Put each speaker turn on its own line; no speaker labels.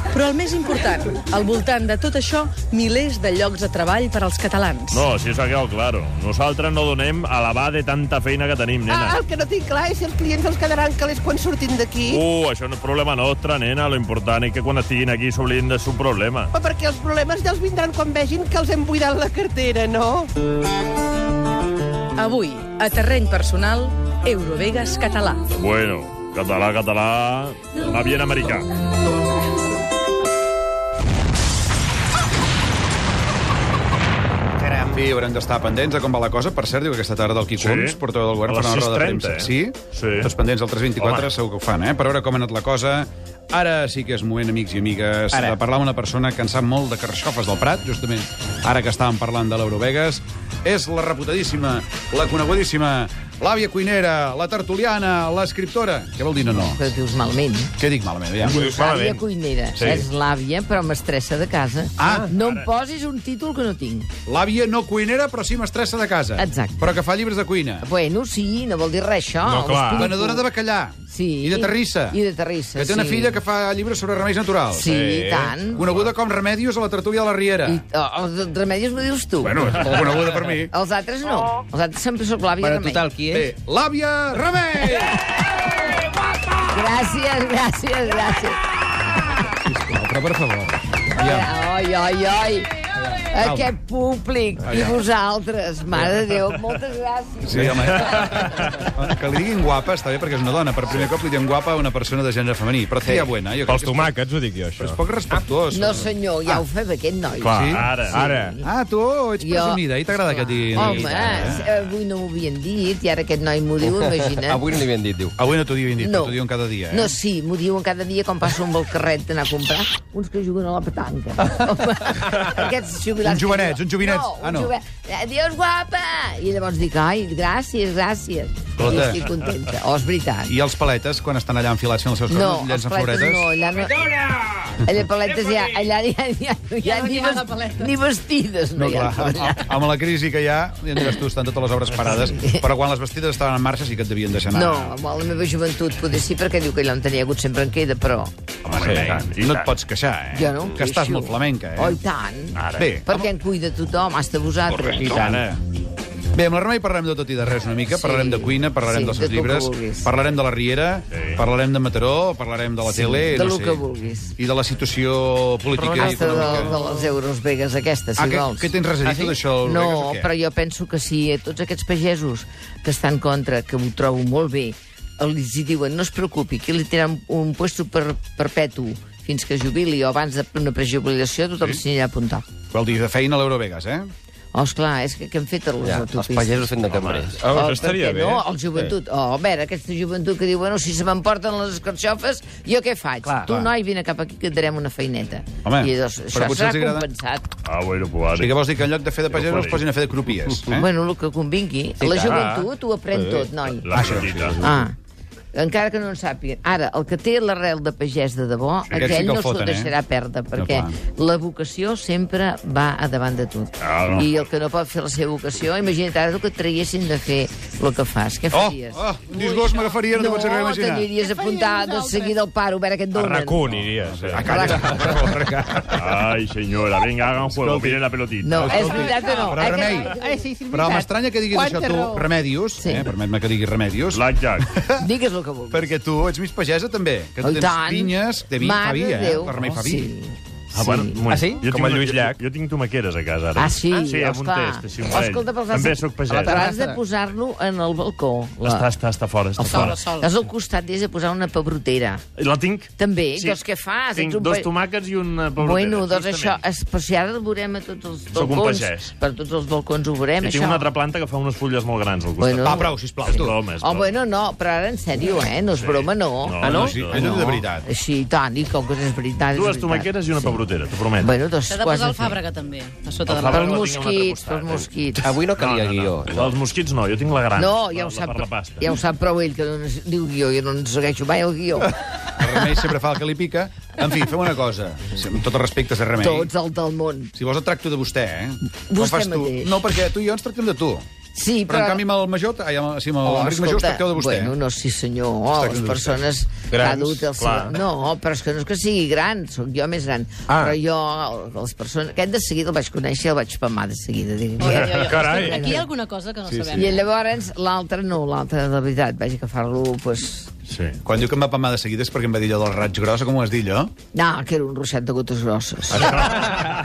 Però el més important, al voltant de tot això, milers de llocs de treball per als catalans.
No, si eso ha quedado claro. Nosaltres no donem a l'avar de tanta feina que tenim, nena.
Ah, el que no tinc clar és si els clients els quedaran calés quan surtin d'aquí.
Uh, això no és problema nostre, nena. Lo important és que quan estiguin aquí s'oblidin de su problema.
Però perquè els problemes ja els vindran quan vegin que els hem buidat la cartera, no?
Avui, a terreny personal, Eurovegas català.
Bueno, català, català... Va bien americà.
Caram,
principi haurem d'estar pendents de com va la cosa. Per cert, diu que aquesta tarda el Quico
Sí.
Homs, portaveu del govern,
A les
farà una roda de
6:30,
premsa.
eh?
Sí?
Sí.
Tots pendents del 324,
Home.
segur que ho fan, eh? Per veure com ha anat la cosa. Ara sí que és moment, amics i amigues,
Ara.
de parlar amb una persona que en sap molt de carxofes del Prat, justament ara que estàvem parlant de l'Eurovegas. És la reputadíssima, la conegudíssima, l'àvia cuinera, la tertuliana, l'escriptora... Què vol dir no, no?
Però dius malment.
Què dic malament?
Ho
Aviam.
dius
L'àvia
malament.
cuinera.
Sí.
Sí. És l'àvia, però mestressa de casa.
Ah.
no em posis un títol que no tinc.
L'àvia no cuinera, però sí mestressa de casa.
Exacte.
Però que fa llibres de cuina.
Bueno, sí, no vol dir res, això.
No, clar.
L'explico.
Ah, Venedora de bacallà.
Sí.
I de terrissa.
I de terrissa,
Que té una
sí.
filla que fa llibres sobre remeis naturals.
Sí, i tant.
Coneguda com Remedios a la tertúlia de la Riera.
I, oh, els remedis m'ho dius tu.
Bueno, és molt coneguda per mi.
Els altres no. Els altres sempre sóc l'àvia
Però,
remei.
total, qui és?
Bé, l'àvia Remei!
Gràcies, gràcies, gràcies.
Però, per favor. Ja.
Ai, ai, ai. Aquest públic i vosaltres, mare de Déu, moltes gràcies.
Sí, home. Que li diguin guapa està bé perquè és una dona. Per primer cop li diuen guapa a una persona de gènere femení. Però tia buena. eh? Jo crec
Pels
que és,
tomàquets ho dic jo,
però
això.
és poc respectuós.
No, senyor, ja ho fem, aquest noi.
Clar,
Sí?
ara. Ara.
Ah, tu ets
Jo-
presumida eh? i t'agrada que et diguin...
Home,
Eh?
eh? avui no m'ho havien dit, i ara aquest noi m'ho diu, imagina't.
Avui no li havien dit, diu.
Avui no t'ho diuen dit,
No.
t'ho diuen cada dia. Eh?
No, sí, m'ho diuen cada dia quan passo amb el carret d'anar a comprar. Uns que juguen a la petanca. Aquests jubilats...
Uns jovenets,
que juguen-
uns jovinets.
No,
Ah,
ah,
no.
no. Joven... Adiós, guapa! I llavors dic, ai, gràcies, gràcies.
Escolta.
I estic contenta. Oh, és veritat.
I els paletes, quan estan allà enfilats fent els seus
No,
coses,
els
llencen
paletes
floretes?
no, allà no... Allà paletes ja, allà ja, ja, ja, ja
no
ni,
n'hi ha de
vest,
paletes.
ni vestides
No,
no, no hi ha.
clar,
per allà.
amb, amb la crisi que hi ha, ja em diràs tu, estan totes les obres parades, però quan les vestides estaven en marxa sí que et devien deixar
No,
anar.
amb la meva joventut poder sí, perquè diu que allà on tenia hagut sempre en queda, però
Home, sí,
i tant, i
no et
tant.
pots queixar, eh?
jo no em
que estàs
queixo.
molt flamenca, eh?
Oh, i tant.
Ara. Bé,
Perquè en cuida tothom, hasta vosaltres.
I tant. Bé, amb la Remei parlarem de tot i de res una mica.
Sí.
Parlarem de cuina, parlarem
Sí,
dels
de
seus
tu que
llibres,
vulguis.
parlarem de la Riera, parlarem de Mataró, parlarem de la
Sí,
tele...
de
no
lo
sé,
que vulguis.
I de la situació política i
Hasta de,
econòmica.
de les Euros Vegas aquestes, si
Ah, que,
vols.
que tens res a dir, tu, d'això? del Vegas,
No,
o què?
però jo penso que si a tots aquests pagesos que estan contra, que ho trobo molt bé, els hi diuen, no es preocupi, que li tenen un puesto per, perpetu fins que es jubili o abans d'una prejubilació, tothom s'hi anirà a apuntar.
Vol dir, de feina a l'Eurovegas, eh?
Oh, esclar, és que, que hem fet a les
Ja, els
autopistes.
pagesos fent de cambrers.
Ah,
Oh,
això estaria
per què
bé.
No, el joventut. Oh, a veure, aquesta joventut que diu, bueno, si se m'emporten les escarxofes, jo què faig? Clar, tu,
clar.
noi, vine cap aquí que et darem una feineta.
Home,
I llavors,
però
això
potser
serà
els agrada-
compensat.
Ah, bueno, pues,
O sigui, que vols dir que en lloc de fer de pagesos els
faré.
posin a fer de crupiers,
Eh?
eh?
Bueno, el que convingui. Sí, la joventut ho aprèn sí. tot, noi.
La petita.
Ah. Encara que no en sàpiguen. Ara, el que té l'arrel de pagès de debò, sí,
Aquest sí
aquell
que el
no s'ho
foten, eh?
deixarà perdre, perquè
clar.
la vocació sempre va a davant de tot.
Ah, no.
I el que no pot fer la seva vocació, imagina't ara el que et traguessin de fer el que fas. Què
Oh,
faries?
oh, un disgust m'agafaria, no, no t'ho pots
no
reimaginar.
t'aniries a apuntar de seguida al paro, a veure què et donen.
Racó aniries. Eh?
Ah, calla, corre,
Ay, señora, venga, hagan juego, miren la pelotita.
No, és veritat o no? Eh,
Però,
Aquest-
Remei,
Ai, sí, sí, és
Però
veritat.
m'estranya que diguis
Quanta
això tu,
raó.
Remedios,
Sí.
eh, permet-me que digui Remedios,
Blackjack.
Digues el que vulguis.
perquè tu ets mig pagesa, també, que tu
Oh, i
tens
tant.
pinyes, de vi, fa
Mare
vi,
de
eh?
Déu. Oh,
El remei fa vi.
Sí.
Ah, bueno, bueno,
Ah, sí?
Jo
Com
tinc-
el Lluís
jo-
Llach.
Jo, tinc tomaqueres a casa, ara.
Ah, sí?
sí, amb un
esclar.
test, sí, un parell.
Escolta, però
També
has,
soc
de-
pagès.
però has de posar-lo en el balcó. La...
Està, està, està fora, està fora. Eh,
Estàs al costat, i has de posar una pebrotera.
La tinc?
També,
Sí.
doncs què fas?
Tinc
Ets un
dos
pa-
tomàquets i una pebrotera.
Bueno, doncs això,
justament.
es, però si ara el veurem a tots els
Sóc un
balcons,
pagès.
per tots els balcons ho veurem,
I tinc
això.
una altra planta que fa unes fulles molt grans al costat.
Bueno.
Va, prou, sisplau,
És
tu.
broma, és
Oh,
broma.
bueno, no, però ara en sèrio, eh? No és broma, no.
No,
ah,
no,
no?
Sí,
No,
això és de veritat.
Sí, i tant, i com que és veritat, és
Dues
veritat.
tomaqueres i una pebrotera, t'ho prometo.
Bueno, doncs...
S'ha de
ho has
posar el
fer.
Fàbrega, també, a sota
El
de la...
Fàbrega. no
Pels
tinc un altre
mosquits,
costat,
pels
eh?
mosquits.
Avui no calia
no,
guió.
no, no. Els mosquits no, jo tinc la gran.
No,
la-
ja ho,
la
sap,
per la pasta.
ja ho sap prou ell, que no ne- diu guió, jo no en segueixo mai el guió.
El remei sempre fa el que li pica. En fi, fem una cosa, Sí, amb tot el respecte a remei.
Tots el del món.
Si vols et tracto de vostè, eh?
Vostè
Com fas tu?
mateix.
No, perquè tu i jo ens tractem de tu.
Sí,
Però, en
però...
canvi amb el major, ai, amb, sí, amb
Oh,
l'Enric Major us
escolta,
tracteu de vostè.
Bueno, no, sí senyor, oh,
tractem
les
de vostè.
persones
Grans,
que ha dut el seu...
clar.
No, però és que no és que sigui gran, sóc jo més gran.
Ah.
Però jo, les persones... Aquest de seguida el vaig conèixer i el vaig pamar de seguida. Dic,
Oi, oi, oi.
Carai.
Escolta, Aquí hi ha alguna cosa que no sabem.
I llavors l'altre no, l'altre de veritat, vaig agafar-lo, doncs... Pues...
Sí.
Quan diu que em va pamar de seguida és perquè em va dir allò del raig gros, com ho has dit, allò?
No, que era un roset de gotes grosses.